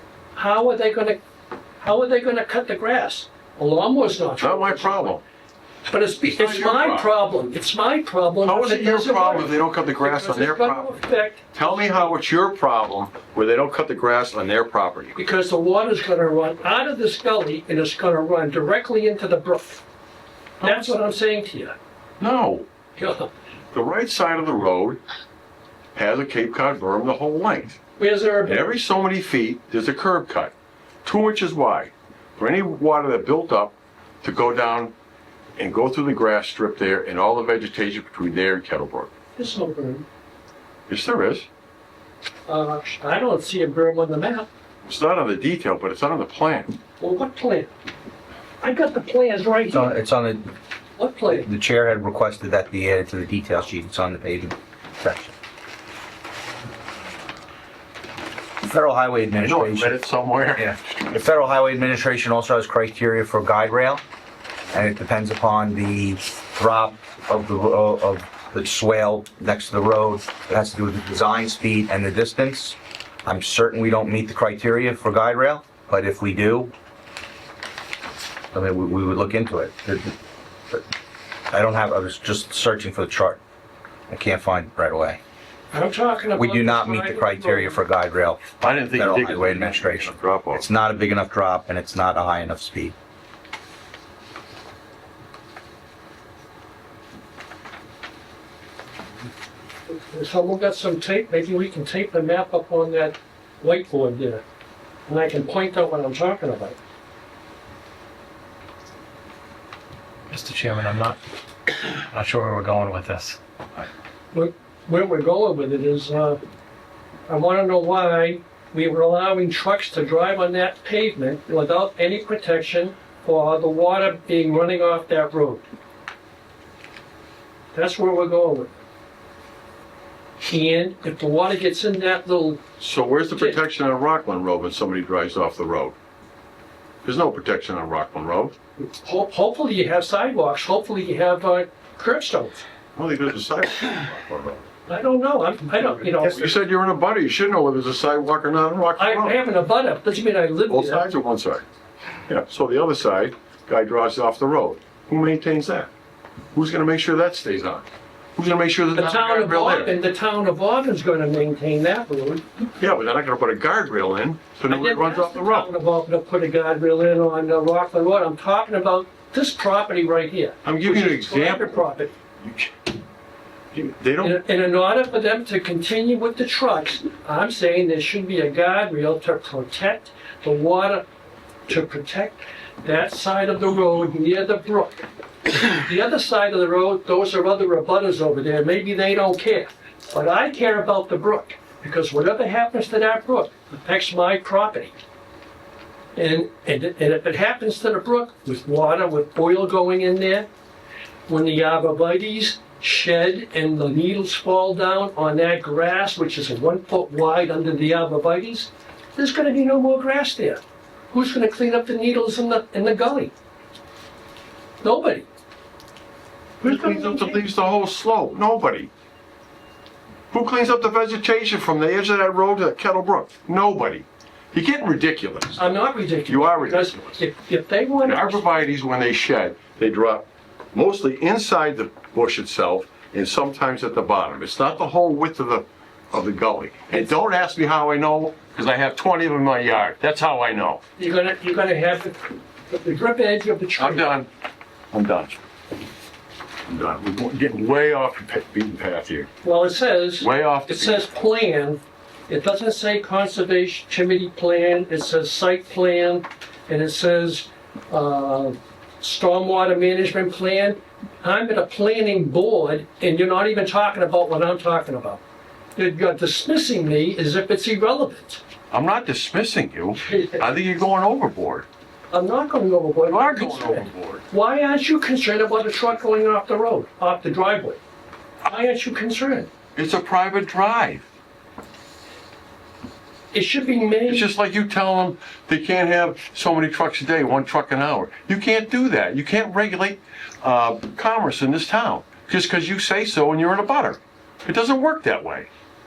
how are they gonna, how are they gonna cut the grass? A lawnmower's not. Not my problem. But it's, not it's your my problem. problem, it's my problem. How if is it your doesn't problem work. if they don't cut the grass Because on their it's gonna property? affect- Tell me how it's your problem where they don't cut the grass on their property. Because the water's gonna run out of this gully and it's gonna run directly into the brook. That's what I'm saying to you. No, You know, the right side of the road has a Cape Cod berm the whole length. Where's there a And every so many feet, there's a curb cut, two inches wide, for any water that built up to go down and go through the grass strip there and all the vegetation between there and Kettlebrook. There's no berm. Yes, there is. Uh, I don't see a berm on the map. It's not on the detail, but it's on the plan. Well, what plan? I got the plans right It's on, here. it's on the, What plan? the chair had requested that be added to the detail sheet, it's on the paving section. The Federal Highway I know I read Administration, it somewhere. yeah, the Federal Highway Administration also has criteria for guide rail, and it depends upon the drop of the, ro- of the swale next to the road, it has to do with the design speed and the distance. I'm certain we don't meet the criteria for guide rail, but if we do, I mean, we, we would look into it. I don't have, I was just searching for the chart. I can't find it right away. I'm talking about. We do not the meet side the of criteria road. for guide rail. I didn't think. you Federal did. Highway Administration. Drop off. It's not a big enough drop and it's not a high enough speed. If someone got some tape, maybe we can tape the map up on that whiteboard there. And I can point out what I'm talking about. Mr. Chairman, I'm not, not sure where we're going with this. Where we're going with it is, uh, I wanna know why we were allowing trucks to drive on that pavement without any protection for the water being running off that road. That's where we're going with it. And if the water gets in that little So where's the Yeah. protection on Rockland Road when somebody drives off the road? There's no protection on Rockland Road. Ho- Hopefully you have sidewalks, hopefully you have uh, curb stones. Well, there's a sidewalk on Rockland Road. I don't know, I'm, I don't, you know, You said you're in a butter, you should know whether there's a sidewalk or not on I Rockland I Road. have an abutter, doesn't mean I live Both there. sides or one side? Yeah, so the other side, guy drives off the road. Who maintains that? Who's gonna make sure that stays on? Who's gonna make sure The there's not town a of guardrail Auburn, the there? town of Auburn's gonna maintain that road. Yeah, but they're not gonna put a guardrail in, so I nobody didn't runs ask off the road. Town of Auburn to put a guardrail in on uh, Rockland Road, I'm talking about this property right here. I'm giving you an which is private example. Property. They don't, And and in order for them to continue with the trucks, I'm saying there should be a guardrail to protect the water, to protect that side of the road near the brook. The other side of the road, those are other abutters over there, maybe they don't care. But I care about the brook, because whatever happens to that brook affects my property. And, and and if it happens to the brook, with water, with oil going in there, when the arborvitae's shed and the needles fall down on that grass, which is one foot wide under the arborvitae's, there's gonna be no more grass there. Who's gonna clean up the needles in the, in the gully? Nobody. Who cleans up the leaves the whole slope? Nobody. Who cleans up the vegetation from the edge of that road to Kettle Brook? Nobody. You're getting ridiculous. I'm not ridiculous. You are because ridiculous. If, if they want, The arborvitae's, when they shed, they drop mostly inside the bush itself and sometimes at the bottom. It's not the whole width of the, of the gully. And don't ask me how I know, because I have 20 of them in my yard. That's how I know. you're gonna, you're gonna have the, the drip edge of the tree. I'm done. I'm done. I'm done. We're going- getting way off the pa- beaten path here. Well, it says. Way off the It beaten says plan, it doesn't say conservation committee plan, it says site plan, and it says, uh, stormwater management plan. I'm at a planning board, and you're not even talking about what I'm talking about. You're dismissing me as if it's irrelevant. I'm not dismissing you. I think you're going overboard. I'm not going overboard. You are going overboard. Why aren't you concerned about a truck going off the road, off the driveway? Why aren't you concerned? It's a private drive. It should be made. It's just like you tell them they can't have so many trucks a day, one truck an hour. You can't do that. You can't regulate uh, commerce in this town just because you say so and you're in a butter. It doesn't work that way.